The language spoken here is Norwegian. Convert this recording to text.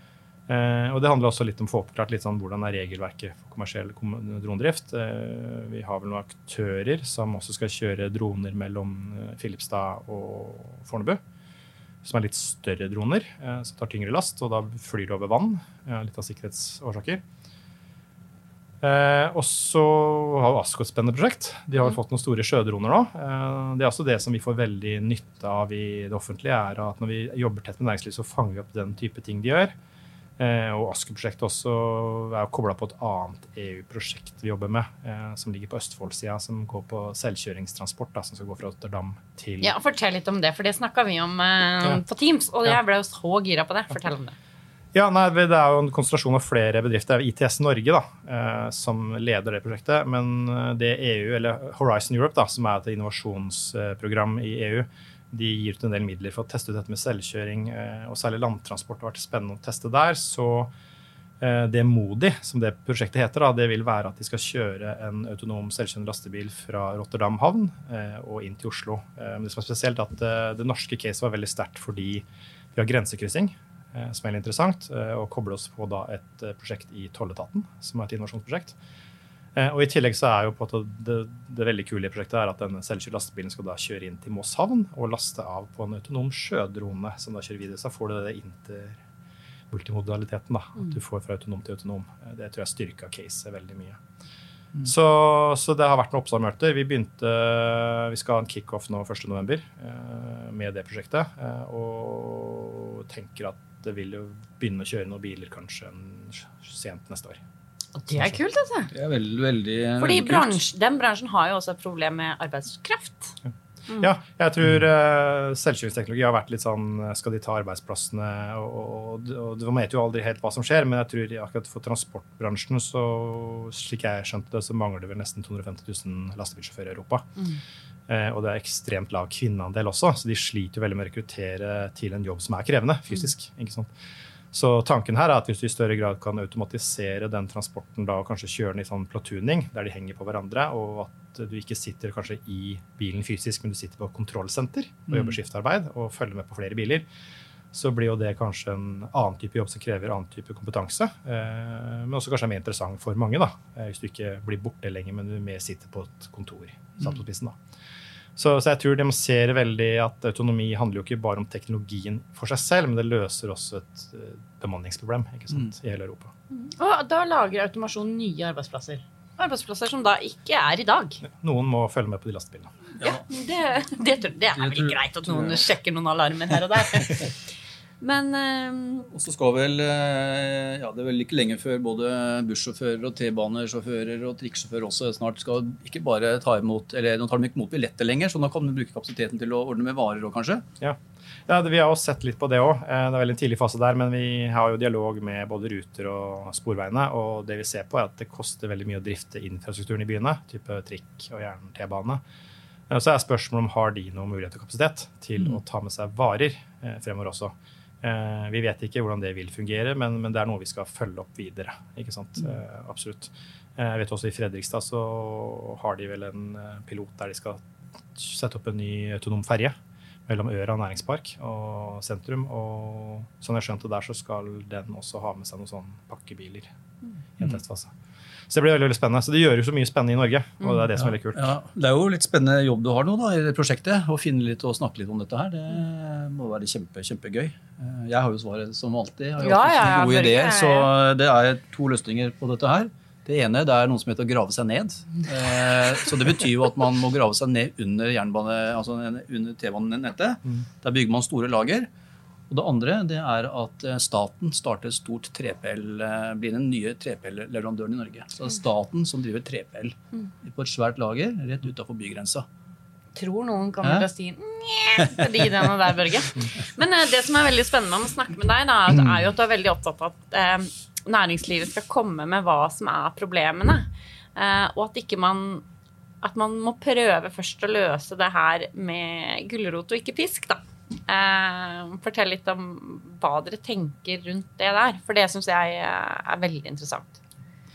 Eh, og Det handler også litt om å få oppklart litt sånn hvordan er regelverket for kommersiell dronedrift. Eh, vi har vel noen aktører som også skal kjøre droner mellom eh, Filipstad og Fornebu. Som er litt større droner, eh, som tar tyngre last, og da flyr det over vann. litt av sikkerhetsårsaker. Eh, og så har Asko et spennende prosjekt. De har mm. fått noen store sjødroner nå. Eh, det er også det som vi får veldig nytte av i det offentlige, er at når vi jobber tett med næringslivet, så fanger vi opp den type ting de gjør. Eh, og Asker-prosjektet også er kobla på et annet EU-prosjekt vi jobber med, eh, som ligger på Østfoldsida, som går på selvkjøringstransport, da, som skal gå fra Rotterdam til Ja, Fortell litt om det, for det snakka vi om eh, på Teams. Og jeg ble jo så gira på det. Fortell om det. Ja, nei, Det er jo en konsentrasjon av flere bedrifter. Det er ITS Norge da, eh, som leder det prosjektet. Men det EU, eller Horizon Europe, da, som er et innovasjonsprogram i EU, de gir ut en del midler for å teste ut dette med selvkjøring, eh, og særlig landtransport har vært spennende å teste der. Så eh, det MODI, som det prosjektet heter, det vil være at de skal kjøre en autonom selvkjørende lastebil fra Rotterdam havn eh, og inn til Oslo. Det som er spesielt, er at det norske caset var veldig sterkt fordi vi har grensekryssing som er veldig interessant, og koble oss på et prosjekt i Tolletaten, som er et innovasjonsprosjekt. Eh, Og I tillegg så er jo på at det, det veldig kule i prosjektet er at denne selvkjørte lastebilen skal da kjøre inn til Moss havn og laste av på en autonom sjødrone som da kjører videre. Så får du det intermultimodaliteten, da, at du får fra autonom til autonom. Eh, Det tror jeg styrka caset veldig mye. Så, så det har vært noen oppstartsmøter. Vi begynte, vi skal ha en kickoff nå 1.11. Eh, med det prosjektet. Og tenker at det vil jo begynne å kjøre noen biler kanskje sent neste år. Og det er kult, altså. Det er veldig, veldig, Fordi veldig kult. bransj, den bransjen har jo også et problem med arbeidskraft. Ja, jeg tror uh, selvkjøringsteknologi har vært litt sånn eh, Skal de ta arbeidsplassene? Og, og, og Du vet jo aldri helt hva som skjer, men jeg tror akkurat for transportbransjen, så slik jeg skjønte det, så mangler det vel nesten 250 000 lastebilsjåfører i Europa. Eh, og det er ekstremt lav kvinneandel også, så de sliter jo veldig med å rekruttere til en jobb som er krevende fysisk. ikke sant? Så tanken her er at hvis du i større grad kan automatisere den transporten da, og kanskje kjøre den i sånn platooning, der de henger på hverandre, og at du ikke sitter kanskje i bilen fysisk, men du sitter på kontrollsenter og jobber skiftarbeid og følger med på flere biler, så blir jo det kanskje en annen type jobb som krever annen type kompetanse. Eh, men også kanskje er mer interessant for mange, da, eh, hvis du ikke blir borte lenger, men du mer sitter på et kontor. samt på spissen da. Så, så jeg tror de ser veldig at autonomi handler jo ikke bare om teknologien for seg selv, men det løser også et eh, bemanningsproblem ikke sant, i hele Europa. Og da lager automasjon nye arbeidsplasser. Arbeidsplasser som da ikke er i dag. Noen må følge med på de lastebilene. Ja, det, det, det er vel greit at noen sjekker noen alarmer her og der. Men eh, Og så skal vel eh, Ja, det er vel ikke lenge før både bussjåfører og T-banesjåfører og trikksjåfører også snart skal ikke bare ta imot Eller nå tar de ikke imot billetter lenger, så nå kan de bruke kapasiteten til å ordne med varer òg, kanskje. Ja. Ja, Vi har også sett litt på det òg. Det er veldig en tidlig fase der, men vi har jo dialog med både Ruter og Sporveiene. Og det vi ser på, er at det koster veldig mye å drifte infrastrukturen i byene, type trikk og gjerne T-bane. Eh, Så er spørsmålet om har de noen mulighet og kapasitet til å ta med seg varer eh, fremover også. Eh, Vi vet ikke hvordan det vil fungere, men, men det er noe vi skal følge opp videre. ikke sant? Eh, Absolutt. Eh, Jeg vet også I Fredrikstad så har de vel en pilot der de skal sette opp en ny autonom ferje mellom Øra næringspark og sentrum. Og sånn jeg skjønte der, så skal den også ha med seg noen sånne pakkebiler i en testfase. Så det blir veldig, veldig spennende. Så det gjør jo så mye spennende i Norge, og det er det som er veldig kult. Ja, det er jo litt spennende jobb du har nå da, i det prosjektet. Å finne litt og snakke litt om dette her. Det må være kjempe, kjempegøy. Eh, Jeg har jo svaret som alltid. Jeg har jo Ja, ja, ja, gode ideer. Så det er to løsninger på dette her. Det ene det er noe som heter å grave seg ned. Eh, Så Det betyr jo at man må grave seg ned under jernbane, altså under T-banenettet. Mm. Der bygger man store lager. Og Det andre det er at eh, staten starter stort 3PL, eh, blir den nye 3PL-leverandøren i Norge. Så det er staten som driver 3PL på et svært lager rett utafor bygrensa. tror noen kommer til å si nje til de ideene der, Børge. Men eh, det som er veldig spennende med å snakke med deg, da, er jo at du er veldig opptatt av at eh, næringslivet skal komme med hva som er problemene. Eh, og at ikke man at man må prøve først å løse det her med gulrot og ikke pisk, da. Eh, fortell litt om hva dere tenker rundt det der, for det syns jeg eh, er veldig interessant.